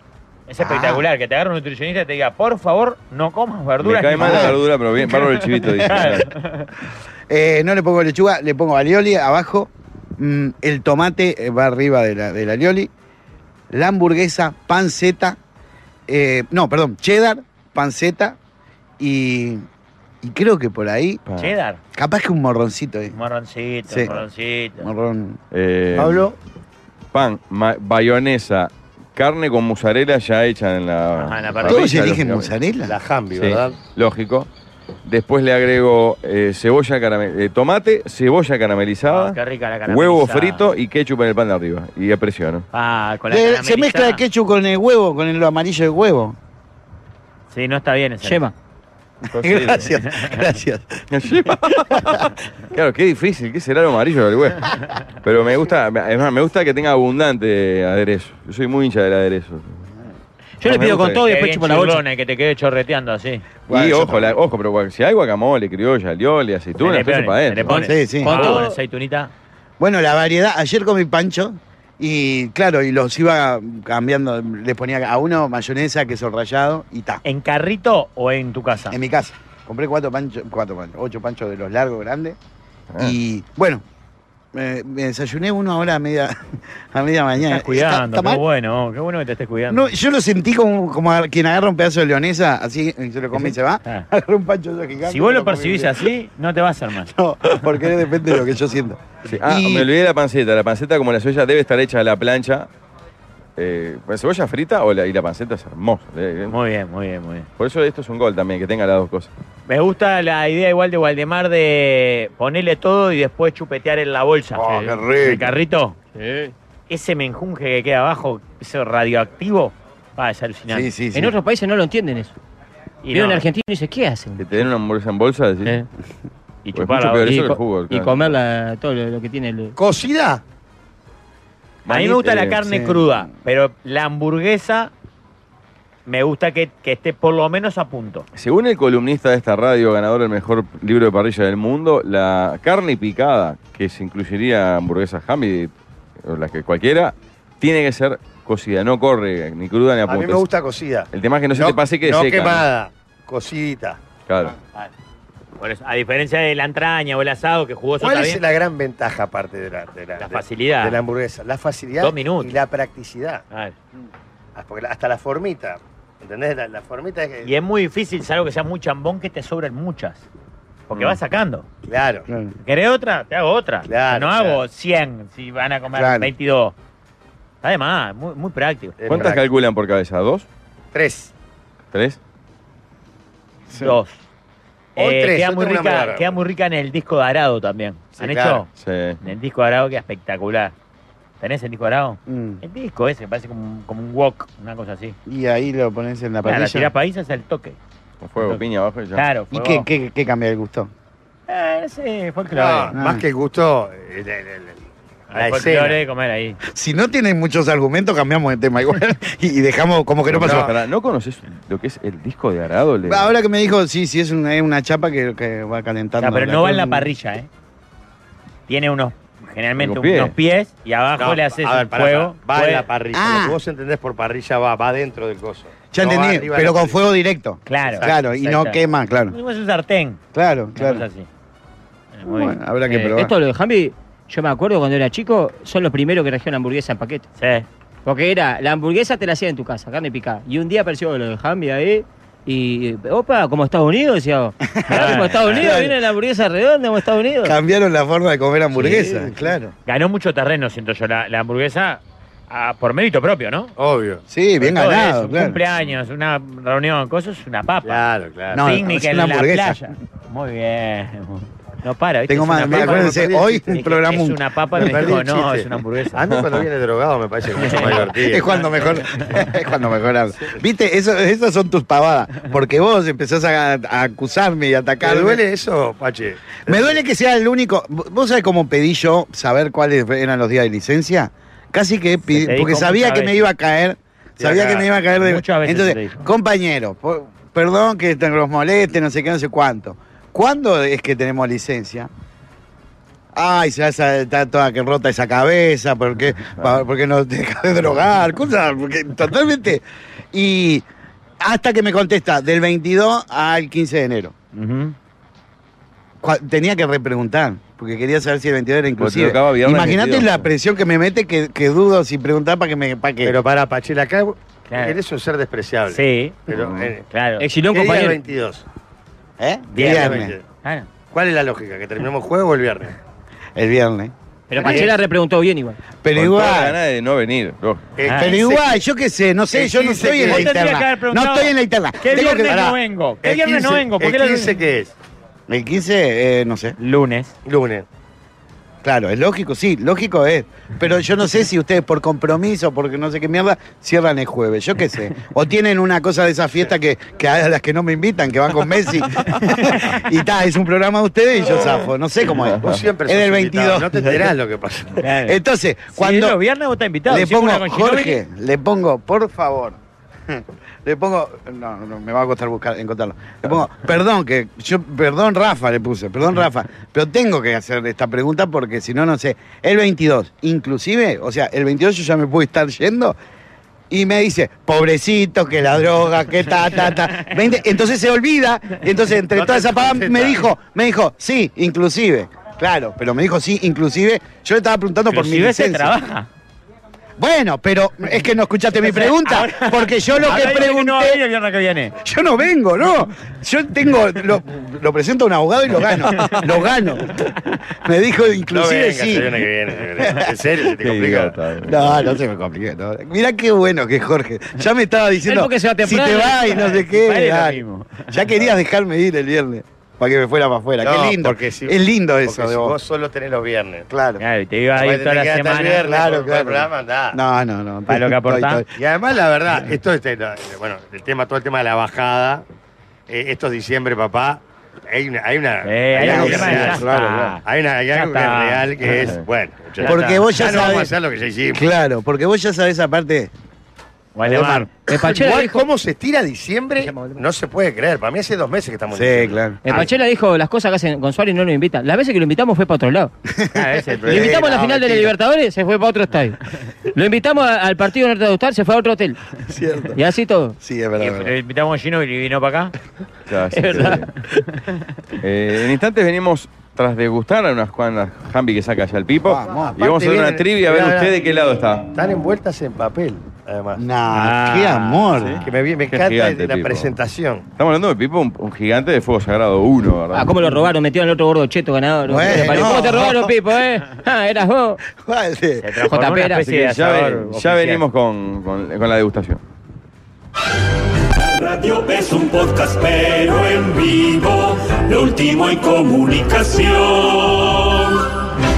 Es Ah. espectacular que te agarre un nutricionista y te diga, por favor, no comas Me verduras. cae ni mal la nada". verdura, pero bien, bárbaro el chivito, dice. Claro. Eh, no le pongo lechuga, le pongo alioli abajo. Mm, el tomate eh, va arriba de la, del alioli. La hamburguesa, panceta. eh, no, perdón, cheddar, panceta. Y, y creo que por ahí, Pa. Cheddar, capaz que un morroncito ahí. morroncito, Sí. morroncito. Morrón. Eh, Pablo, Pan, ma- bayonesa, carne con mozzarella ya hecha en la. Ajá, Ah, en la parrilla. parrilla, Todos eligen lógicamente. mozzarella. la jambi, Sí, ¿verdad? lógico. Después le agrego eh, cebolla caramel- eh, tomate, cebolla caramelizada, Ah, qué rica la caramelizada. huevo frito y ketchup en el pan de arriba. Y a presiono. Ah, con la Le- Eh, se caramelizada. mezcla el ketchup con el huevo, con el amarillo del huevo. Sí, no está bien ese. Yema. Gracias, gracias. claro, qué difícil, qué será lo amarillo del huevo. Pero me gusta, es más, me gusta que tenga abundante aderezo. Yo soy muy hincha del aderezo. Yo No, le me gusta pido con que- todo y Qué después bien chupo la bolsa. churrona, que te quede chorreteando así. Bueno, y yo ojo, la- ojo, pero bueno, si hay guacamole, criolla, lioli, aceituna, Se le eso pone, para se le adentro. pone. Sí, sí. Con Ah, todo. bueno. aceitunita. Bueno, la variedad, ayer comí pancho y claro, y los iba cambiando, les ponía a uno mayonesa, queso rallado y ta. ¿En carrito o en tu casa? En mi casa. Compré cuatro panchos, cuatro panchos, ocho panchos de los largos grandes. Ah. Y bueno, me, me desayuné uno ahora a media, a media mañana. Estás cuidando, ¿Está- está qué mal? bueno, qué bueno que te estés cuidando. No, yo lo sentí como, como a quien agarra un pedazo de leonesa, así y se lo come y se va. Ah. Agarra un pancho de esos gigantes. Si vos y lo come percibís bien. así, no te va a hacer mal. No, porque depende de lo que yo siento. Sí. Ah, Y- me olvidé de la panceta. La panceta, como la cebolla, debe estar hecha a la plancha. Eh, pues, cebolla frita o la, y la panceta es hermosa. Eh, Muy bien, muy bien, muy bien. Por eso esto es un gol también, que tenga las dos cosas. Me gusta la idea igual de Waldemar de ponerle todo y después chupetear en la bolsa. Oh, Sí. qué rico. El carrito. Ese menjunje que queda abajo, ese radioactivo, va, es alucinante. Sí, sí, sí. En otros países no lo entienden eso. Y, Vienen no, en Argentina y dicen, ¿qué hacen? Que te den una hamburguesa en bolsa, decís. Eh, y Pues chupar mucho la peor bolsa. eso y, que co- el fútbol, y claro. comerla todo lo, lo que tiene el... ¿Cocida? A mí me gusta la Eh, carne sí. cruda, pero la hamburguesa me gusta que, que esté por lo menos a punto. Según el columnista de esta radio, ganador del mejor libro de parrilla del mundo, la carne picada, que se incluiría hamburguesas Hammy o las que cualquiera, tiene que ser cocida, no corre ni cruda ni a A mí punto. me gusta cocida. El tema es que no se te pase que no seca. ¿no? quemada, Ah, cocidita. Claro. Por eso, a diferencia de la entraña o el asado que jugó ¿Cuál Sota es bien, la gran ventaja aparte de la, de la, La de- facilidad. de la hamburguesa? La facilidad Dos minutos. y la practicidad. A ver, Ah, Porque la- hasta la formita, ¿entendés? La, la formita es que- Y es muy difícil, salvo que sea muy chambón, que te sobren muchas. Porque Mm. vas sacando. Claro. Claro. ¿Querés otra? Te hago otra. Claro, no claro. hago 100 si van a comer Claro. 22. Además, muy, muy práctico. Es ¿Cuántas práctico. calculan por cabeza? ¿Dos? Tres. ¿Tres? Dos. O tres, Eh, queda, yo muy tengo una rica, morada. queda muy rica en el disco de Arado también. Sí, ¿Han claro. hecho? Sí. En el disco de Arado queda espectacular. ¿Tenés el disco de Arado? Mm. El disco ese, parece como un, como un wok, una cosa así. Y ahí lo pones en la Claro, parrilla. Ah, la tirás para ahí y se hace el toque. Con fuego, piña abajo y ya. Claro. ¿Y qué, fuego. qué, qué cambia el gusto? Eh, no sé, No, Ah, folclore. Más que Eh, el gusto, el- el- el- el- La Al escena. folclore, comer ahí. Si no tienen muchos argumentos, cambiamos de tema igual. Y y dejamos como que no pasó. pará, ¿no conoces lo que es el disco de Arado? Le- Ahora que me dijo, sí, sí, es una, es una chapa que, que va calentando. Ya, pero no va en la cosa. parrilla, ¿eh? Tiene unos, generalmente Digo, pie. unos pies y abajo No, le haces a ver, un pará, fuego. pará. Va en fuego. la parrilla. Ah. Lo que vos entendés por parrilla va, va dentro del coso. Ya No va entendí, arriba de pero la con parrilla. fuego directo. Claro. Claro, y no Exacto. quema, claro. Es un sartén. Claro, Claro. claro. así. Eh, muy Bueno, habrá que Eh, probar. Esto lo de Jambi, yo me acuerdo cuando era chico, son los primeros que trajeron hamburguesa en paquete. bien. Sí. Porque era, la hamburguesa te la hacía en tu casa, carne picada. Y un día apareció lo de Jambi ahí. Y, opa, como Estados Unidos, decía vos. Mirá como Estados Unidos, viene la hamburguesa redonda como Estados Unidos. Cambiaron la forma de comer hamburguesa, claro. Ganó mucho terreno, siento yo, la, la hamburguesa ah, por mérito propio, ¿no? Obvio. Sí, bien Todo ganado, eso, Un claro. cumpleaños, una reunión, cosas, una papa. Claro, claro. No, Picnic es en una la hamburguesa. playa. Muy bien. No para, ¿viste? Tengo Es más, una me papa. acuérdense, me hoy perdí Dije, un programa... Es un- una papa y Me me perdí dijo, el no, chiste. es una hamburguesa. A mí cuando viene drogado me parece mucho más divertido. Es cuando mejor, es cuando mejor hablo. Viste, eso, esas son tus pavadas. Porque vos empezás a, a acusarme y ¿Te atacarme. duele eso, Pache? Me duele que sea el único. ¿Vos sabés cómo pedí yo saber cuáles eran los días de licencia? Casi que Se pedí, te dijo porque sabía muchas que me veces. iba a caer. Te Sabía iba a que cagar. me iba a caer de. Muchas veces se te Entonces, dijo. compañero, por- perdón que te- los moleste, no sé qué, no sé cuánto. ¿Cuándo es que tenemos licencia? Ay, se esa, está toda que rota esa cabeza, porque, porque no te dejas de drogar, cosas, porque totalmente. Y hasta que me contesta, del 22 al 15 de enero. Ujú. Cua- Tenía que repreguntar, porque quería saber si el 22 era Porque te inclusive. tocaba viernes Imagínate 22. la presión que me mete que, que dudo si preguntar para que me pa' que. Pero para Pache, acá Claro. eres un ser despreciable. Sí, Mm. Pero, eh, claro. Exiló un ¿qué día es compañero. 22? ¿Eh? Día Viernes. 22. Claro. ¿Cuál es la lógica? ¿Que terminemos el juego o el viernes? El viernes. Pero Pachela repreguntó bien igual. Pero con toda la igual. gana de no venir. bro. Eh, Ah. Pero quince- igual, yo qué sé, no sé, El yo no 15 estoy en que- la Vos tendrías que haber interna. No preguntado, estoy en la interna. ¿Qué Tengo viernes que, no pará. vengo? ¿Qué ¿El viernes no 15 vengo? ¿Por ¿El qué la- 15 qué es? El 15, eh, no sé. Lunes. Lunes. Claro, es lógico, sí, lógico es. Pero yo no sé si ustedes por compromiso, porque no sé qué mierda, cierran el jueves, yo qué sé. O tienen una cosa de esa fiesta que, que a las que no me invitan, que van con Messi. y está, es un programa de ustedes y yo zafo, no sé cómo es. Vos siempre es sos del invitado, 22. No te enterás lo que pasa. Claro. Entonces, si cuando es los viernes vos estás invitado. le Hicimos pongo, una con Ginóbili. Jorge, le pongo, por favor. Le pongo, no, no, me va a costar buscar, encontrarlo. Le pongo, perdón, que yo, perdón Rafa le puse, perdón Rafa, pero tengo que hacer esta pregunta porque si no, no sé. El 22, inclusive, o sea, el 22 yo ya me pude estar yendo y me dice, pobrecito, que la droga, que ta, ta, ta. 20, entonces se olvida, y entonces entre No toda te esa pava me contesta. dijo, me dijo, sí, inclusive. Claro, pero me dijo, sí, inclusive. Yo le estaba preguntando por mi Inclusive se licencia. trabaja. Bueno, pero es que no escuchaste mi Entonces, pregunta, ahora- porque yo lo que Ahora dice pregunté... no va a venir el viernes que viene. Yo no vengo, no. Yo tengo, lo, lo presento a un abogado y lo gano. Lo gano. Me dijo No inclusive vengas el viernes que sí. viene, de verdad. En serio, se te Qué complica. idiota, bro. No, no se me complique. no. Mirá qué bueno que es Jorge. Ya me estaba Él diciendo porque se va si temprano. te vas y no sé Vale qué. lo dale. mismo. Ya querías dejarme ir el viernes para que me fuera para afuera. No, qué lindo. porque si- es lindo porque eso de si vos. vos solo tenés los viernes. Claro. Claro, y te iba a Capaz ir que toda te la quedás hasta el semana. viernes claro, por- por claro. el programa, andá. No, no, no. Para lo que Estoy- aportás. estoy- Y además, la verdad, esto este, la- bueno, el tema, todo el tema de la bajada, eh, esto es diciembre, papá, hay una, hay una, Eh, hay hay algo algo que que es tema de real. gasto. claro, claro. Hay una- hay Ya algo que es está. real que es, bueno, ya Porque está. vos ya no vamos a sabés. hacer lo que ya hicimos. Claro, porque vos ya sabés aparte. Gualdemar. El Eh, Pachela Igual, dijo, ¿Cómo se estira diciembre? No se puede creer. Para mí hace dos meses que estamos en Sí, diciembre. claro. el Pachela dijo las cosas que hacen con Suárez no lo invitan. Las veces que lo invitamos fue para otro lado. Ah, ese es el Lo problema. invitamos a la no, final de la mentira. Libertadores, se fue para otro estadio. Lo invitamos a- al partido Norte de Gustar, se fue a otro hotel. Cierto. Y así todo. Sí, es verdad. es verdad. Lo invitamos a Gino y vino para acá. Ya, sí, verdad. sí. Eh, en instantes venimos tras degustar a unas cuantas jambi que saca ya el pipo. Vamos. y vamos a hacer una Aparte trivia a ver vienen- usted de qué lado está. Están envueltas en papel, además. No, Ah, qué amor. Que me, me Qué encanta gigante, la Pipo. presentación. Estamos hablando de pipo, un, un gigante de fuego sagrado, uno, ¿verdad? Ah, cómo lo robaron, metieron al otro gordo cheto ganador. Bueno. Pero, Pali, ¿Cómo te robaron, Pipo, eh? Ah, eras vos. Vale. Se transformó en JP una era- Así especie que de ya, asador ven- ya oficial. venimos con, con- con la degustación. Radio es un podcast pero en vivo, lo último en comunicación.